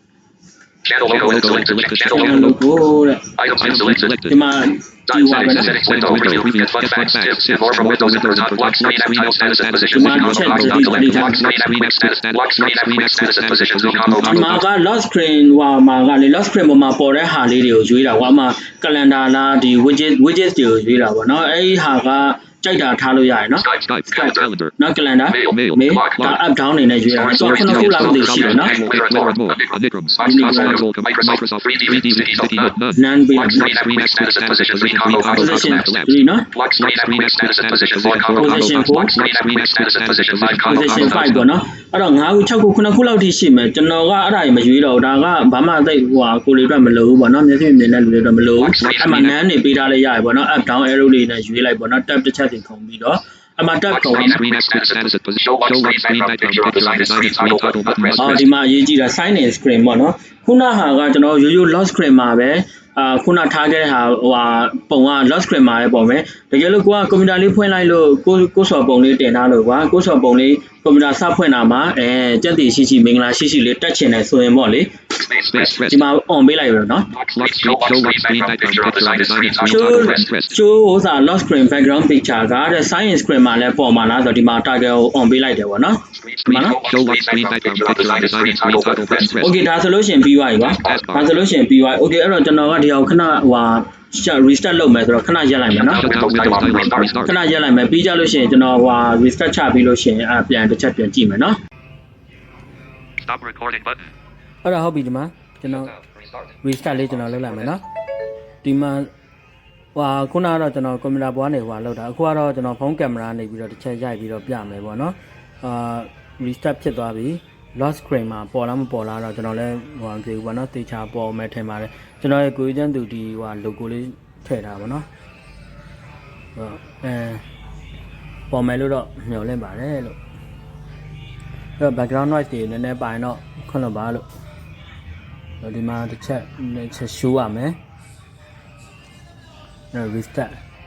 Channel logo is selected. Channel channel logo. logo တဲ့ Items Item selected. selected. ဒီမှာ ဒီ Dot ဟိုပဲ settings. နော် Settings. Window. Preview. Get fun facts. Tips. And more from Windows and Forgot. Lock screen. App type. Status and position. Come on, Lock check box. the Not details. selected. Lock screen. App quick status. Lock screen. App quick status and position. Combo. ဒီမှာက lock screen ဟိုမှာကလေ lock screen ပေါ်မှာပေါ်တဲ့ဟာလေးတွေကိုရွေးတာဟိုအမှာ calendar လားဒီ widget widget တွေကိုရွေးတာပေါ့နော်အဲ့ဒီဟာက ကြိုက်တာထားလို့ရတယ်နော် Skype. Skype. Calendar. Calendar. နော် calendar Mail. Mail. mail Lock. ဒါ up down နေနဲ့ရွေးတာဆိုတော့ခုနကခုလာမသိရှိတယ်နော် More and more. Anigrams. Box console. Console. Microsoft. Microsoft. 3D. 3D. Sticky note. Sticky note. None. none ပြီး Lock တော့ screen. App quick status and position. Three combo. Box. position Collapse. 3နော် Lock screen. App quick status and position. Four combo. Position four. Lock screen. App quick status and position. Five combo. position 5 ပေါ့နော်အဲ့တော့9ခု6ခု9ခုလောက်ထိရှိမယ်ကျွန်တော်ကအဲ့ဒါကြီးမရွေးတော့ဘူးဒါကဘာမှသိဟိုဟာကိုလေးအတွက်မလိုဘူးပေါ့နော်မျက်စိမြင်တဲ့လူတွေအတွက်မလိုဘူးအဲ့မှာ none နေပေးထားလိုက်ရတယ်ပေါ့နော် up down arrow လေးနဲ့ရွေးလိုက်ပေါ့နော် tab တစ်ချက်စီခုံပြီးတော့အမှ tab ခုံ Lock screen. App quick status and position. Show lock screen. Background. Picture on design. Screen title button. Rest. အော်ဒီမှာအရေးကြီးတာ sign in screen ပေါ့နော်ခုနဟာကကျွန်တော်ရိုးရိုး lock screen မှာပဲအာခုနထားခဲ့တဲ့ဟာဟိုဟာပုံက lock screen မှာပဲပုံမယ်တကယ်လို့ကိုကကွန်ပျူတာလေးဖွင့်လိုက်လို့ကိုကိုစော်ပုံလေးတင်ထားလို့ကွာကိုစော်ပုံလေး ကွန်ပျူတာစဖွင့်တာမှာအဲကြက်တီရှိရှိမင်္ဂလာရှိရှိလေးတက်ချင်တယ်ဆိုရင်ပေါ့လေ Space. Space. Rest. ဒီမှာ on ပေးလိုက်ရတော့နော် Lock screen. Show lock screen. Background. Picture on design. Screen Show- title. Rest. Rest. show ဟိုစာ lock screen background picture ကတဲ့ sign in screen မှာလည်းပေါ်မှာလားဆိုတော့ဒီမှာ target ကို on ပေးလိုက်တယ်ပေါ့နော် Screen. Show lock screen. Background. Picture on design. Screen title. Button. Rest. okay ဒါဆိုလို့ရှိရင်ပြီးသွားပြီကွာဒါဆိုလို့ရှိရင်ပြီးသွားပြီ okay အဲ့တော့ကျွန်တော်ကဒီအောင်ခဏဟို restart လုပ်မယ်ဆိုတော့ခဏရက်လိုက်မယ်နော် Shut down Windows dialog. Restart. ခဏရက်လိုက်မယ်ပြီးကြလို့ရှိရင်ကျွန်တော်ဟို restart ချပြီးလို့ရှိရင်အပြန်တစ်ချက်ပြန်ကြည့်မယ်နော် Stop recording button. အဲ့ဒါဟုတ်ပြီဒီမှာကျွန်တော် restart လေးကျွန်တော်လုပ်လိုက်မယ်နော်ဒီမှာဟိုခုနကတော့ကျွန်တော်ကွန်ပျူတာပေါ်ကနေဟိုလောက်တာအခုကတော့ကျွန်တော်ဖုန်းကင်မရာနေပြီးတော့တစ်ချက်ရိုက်ပြီးတော့ပြမယ်ပေါ့နော်အာ restart ဖြစ်သွားပြီ lock screen မှာပေါ်လားမပေါ်လားတော့ကျွန်တော်လည်းဟိုမသိဘူးပေါ့နော်တေချာပေါ်မယ်ထင်ပါတယ်ကျွန်တော်ရဲ့ကိုယ်ကျန်းသူဒီဟို logo လေးထည့်ထားပါနော်ဟိုအဲပေါ်မယ်လို့တော့မျှော်လင့်ပါတယ်လို့အဲ့တော့ background noise တွေနည်းနည်းပိုင်းတော့ခွင့်လို့ပါလို့တော့ဒီမှာတစ်ချက်တစ်ချက် show ရမယ်အဲ restart